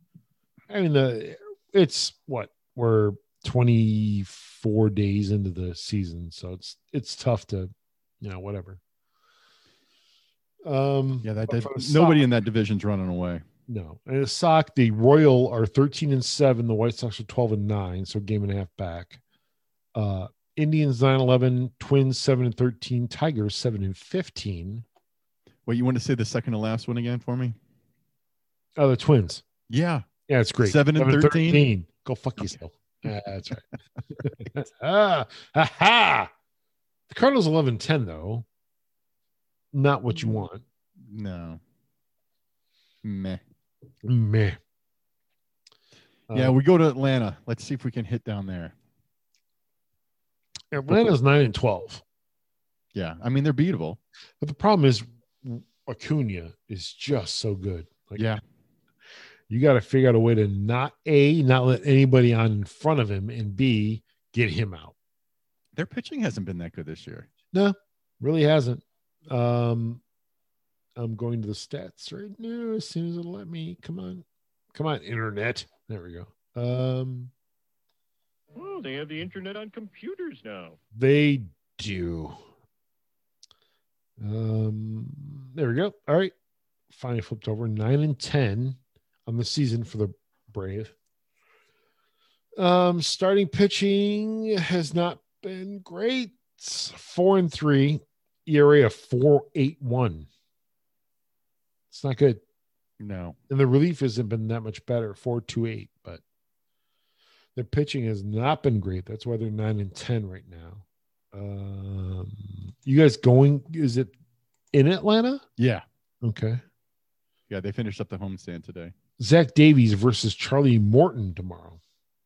I mean the it's what we're twenty four days into the season, so it's it's tough to, you know, whatever. Um, Yeah, that but did, for the nobody in that division's running away. No. And the sock, the Royal are 13 and 7. The White Sox are 12 and 9, so game and a half back. Uh Indians 9 11, Twins 7 and 13, Tigers 7 and 15. Wait, you want to say the second to last one again for me? Oh, the twins. Yeah. Yeah, it's great. Seven and 13? Go fuck Okay. yourself. Yeah, that's right. ah, ha, ha. The Cardinals 11 10, though. Not what Mm. you want. No. Meh. Meh. yeah, Uh, we go to Atlanta. Let's see if we can hit down there. Atlanta's 9 and 12. Yeah. I mean, they're beatable. But the problem is Acuna is just so good. Like yeah. you got to figure out a way to not a not let anybody on in front of him, and b get him out. Their pitching hasn't been that good this year. No, really hasn't. Um, I'm going to the stats right now as soon as it'll let me. Come on, come on, internet. There we go. Um, Well, they have the internet on computers now. They do. Um, there we go. All right. Finally flipped over nine and ten on the season for the Brave. Um, starting pitching has not been great. Four and three, ERA E of four eight one. It's not good No. and the relief hasn't been that much better four two eight but their pitching has not been great that's why they're 9 and 10 right now um you guys going is it in atlanta Yeah. okay Yeah. They finished up the homestand today. zach davies versus charlie morton tomorrow